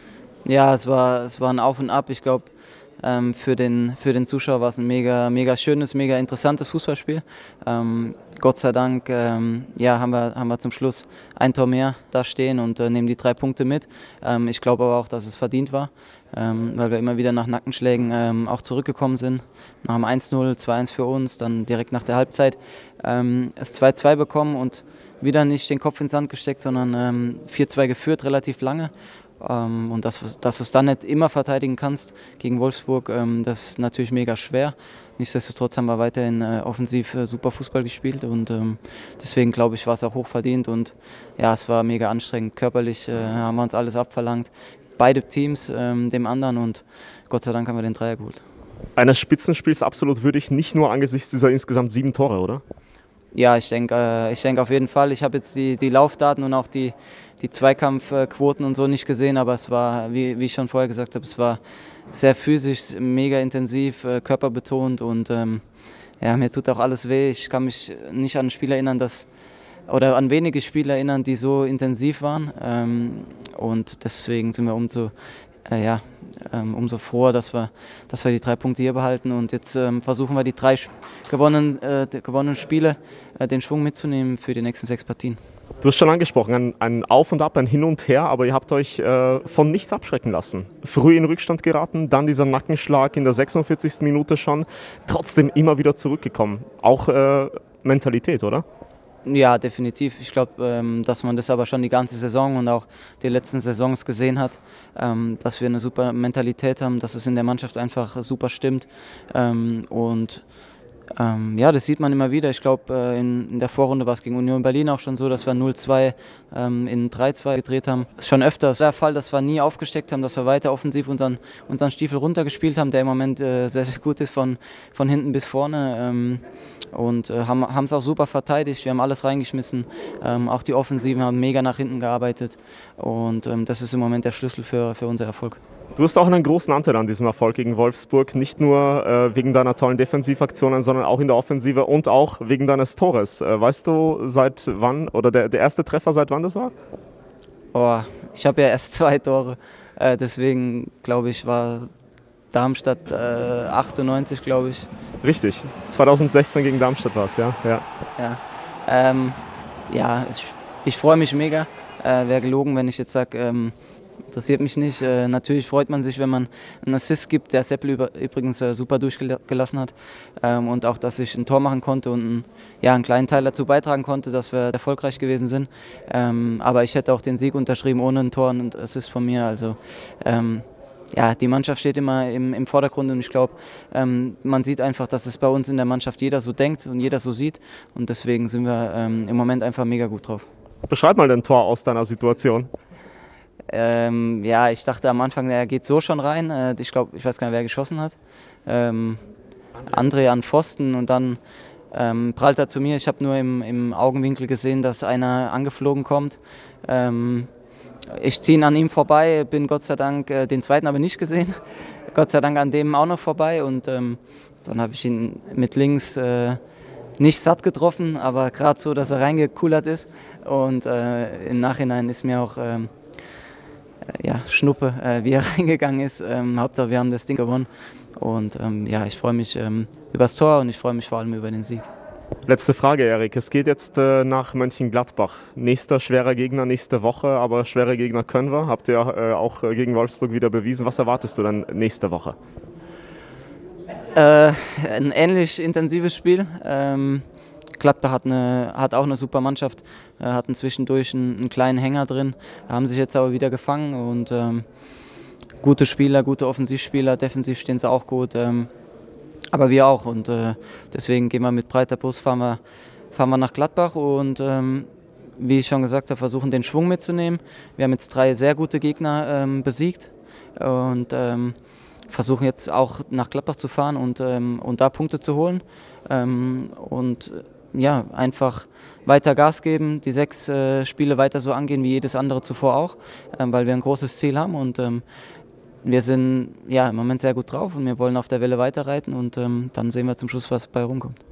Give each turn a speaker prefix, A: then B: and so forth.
A: Ja, es war, es war ein Auf und Ab. Ich glaube, ähm, für, den, für den Zuschauer war es ein mega, mega schönes, mega interessantes Fußballspiel. Ähm, Gott sei Dank ähm, ja, haben, wir, haben wir zum Schluss ein Tor mehr da stehen und äh, nehmen die drei Punkte mit. Ähm, ich glaube aber auch, dass es verdient war, ähm, weil wir immer wieder nach Nackenschlägen ähm, auch zurückgekommen sind. Nach dem 1-0, 2-1 für uns, dann direkt nach der Halbzeit es 2-2 bekommen und wieder nicht den Kopf ins Sand gesteckt, sondern 4-2 geführt, relativ lange. Ähm, und dass, dass du es dann nicht immer verteidigen kannst gegen Wolfsburg, ähm, das ist natürlich mega schwer. Nichtsdestotrotz haben wir weiterhin äh, offensiv äh, super Fußball gespielt und ähm, deswegen glaube ich, war es auch hoch verdient und ja, es war mega anstrengend. Körperlich äh, haben wir uns alles abverlangt. Beide Teams ähm, dem anderen und Gott sei Dank haben wir den Dreier geholt.
B: Eines Spitzenspiels absolut würdig, nicht nur angesichts dieser insgesamt sieben Tore, oder?
A: Ja, ich denke äh, denk auf jeden Fall. Ich habe jetzt die, die Laufdaten und auch die, die Zweikampfquoten und so nicht gesehen, aber es war, wie, wie ich schon vorher gesagt habe, es war sehr physisch, mega intensiv, äh, körperbetont und ähm, ja, mir tut auch alles weh. Ich kann mich nicht an ein Spiel erinnern, das oder an wenige Spiele erinnern, die so intensiv waren. Ähm, und deswegen sind wir umso, äh, ja, ähm, umso froher, dass wir, dass wir die drei Punkte hier behalten. Und jetzt ähm, versuchen wir die drei gewonnenen, äh, gewonnenen Spiele, äh, den Schwung mitzunehmen für die nächsten sechs Partien.
B: Du hast schon angesprochen, ein, ein, Auf und Ab, ein Hin und Her, aber ihr habt euch äh, von nichts abschrecken lassen. Früh in Rückstand geraten, dann dieser Nackenschlag in der 46. Minute schon, trotzdem immer wieder zurückgekommen. Auch äh, Mentalität, oder?
A: Ja, definitiv. Ich glaube, ähm, dass man das aber schon die ganze Saison und auch die letzten Saisons gesehen hat, ähm, dass wir eine super Mentalität haben, dass es in der Mannschaft einfach super stimmt. Ähm, und ähm, ja, das sieht man immer wieder. Ich glaube, äh, in, in, der Vorrunde war es gegen Union Berlin auch schon so, dass wir 0-2 ähm, in 3-2 gedreht haben. Das ist schon öfters der Fall, dass wir nie aufgesteckt haben, dass wir weiter offensiv unseren, unseren Stiefel runtergespielt haben, der im Moment äh, sehr, sehr gut ist von, von hinten bis vorne. Ähm, und äh, haben es auch super verteidigt. Wir haben alles reingeschmissen. Ähm, auch die Offensiven haben mega nach hinten gearbeitet. Und ähm, das ist im Moment der Schlüssel für, für unser Erfolg.
B: Du hast auch einen großen Anteil an diesem Erfolg gegen Wolfsburg, nicht nur äh, wegen deiner tollen Defensivaktionen, sondern auch in der Offensive und auch wegen deines Tores. Äh, weißt du, seit wann oder der, der erste Treffer, seit wann das war?
A: Oh, ich habe ja erst zwei Tore, äh, deswegen glaube ich, war Darmstadt 98, äh, glaube ich.
B: Richtig, 2016 gegen Darmstadt war es, ja.
A: Ja, ja, ähm, ja ich, ich freue mich mega. Äh, Wäre gelogen, wenn ich jetzt sage, ähm, interessiert mich nicht. Äh, natürlich freut man sich, wenn man einen Assist gibt, der Seppel über, übrigens äh, super durchgelassen hat. Ähm, und auch, dass ich ein Tor machen konnte und ein, ja, einen kleinen Teil dazu beitragen konnte, dass wir erfolgreich gewesen sind. Ähm, aber ich hätte auch den Sieg unterschrieben ohne ein Tor und Assist von mir. Also ähm, ja, die Mannschaft steht immer im, im Vordergrund und ich glaube, ähm, man sieht einfach, dass es bei uns in der Mannschaft jeder so denkt und jeder so sieht und deswegen sind wir ähm, im Moment einfach mega gut drauf.
B: Beschreib mal den Tor aus deiner Situation.
A: Ähm, ja, ich dachte am Anfang, er geht so schon rein. Äh, ich glaube, ich weiß gar nicht, wer geschossen hat. Ähm, André an Pfosten und dann ähm, prallt er zu mir. Ich habe nur im, im, Augenwinkel gesehen, dass einer angeflogen kommt. Ähm, ich ziehe an ihm vorbei, bin Gott sei Dank äh, den zweiten aber nicht gesehen. Gott sei Dank an dem auch noch vorbei und ähm, dann habe ich ihn mit links äh, nicht satt getroffen, aber gerade so, dass er reingekullert ist. Und äh, im Nachhinein ist mir auch ähm, äh, ja, Schnuppe, äh, wie er reingegangen ist. Ähm, Hauptsache, wir haben das Ding gewonnen. Und ähm, ja, ich freue mich ähm, über das Tor und ich freue mich vor allem über den Sieg.
B: Letzte Frage, Erik. Es geht jetzt äh, nach Mönchengladbach. Nächster schwerer Gegner nächste Woche, aber schwere Gegner können wir. Habt ihr äh, auch äh, gegen Wolfsburg wieder bewiesen. Was erwartest du dann nächste Woche?
A: Äh, ein ähnlich intensives Spiel. Ähm, Gladbach hat, eine, hat auch eine super Mannschaft, äh, hatten zwischendurch einen, einen, kleinen Hänger drin, haben sich jetzt aber wieder gefangen und ähm, gute Spieler, gute Offensivspieler, defensiv stehen sie auch gut, ähm, aber wir auch und äh, deswegen gehen wir mit breiter Bus, fahren wir, fahren wir nach Gladbach und ähm, wie ich schon gesagt habe, versuchen den Schwung mitzunehmen. Wir haben jetzt drei sehr gute Gegner ähm, besiegt und ähm, versuchen jetzt auch nach Gladbach zu fahren und, ähm, und da Punkte zu holen. Ähm, und ja, einfach weiter Gas geben, die sechs äh, Spiele weiter so angehen wie jedes andere zuvor auch, ähm, weil wir ein großes Ziel haben und ähm, wir sind ja im Moment sehr gut drauf und wir wollen auf der Welle weiterreiten und ähm, dann sehen wir zum Schluss, was bei rumkommt.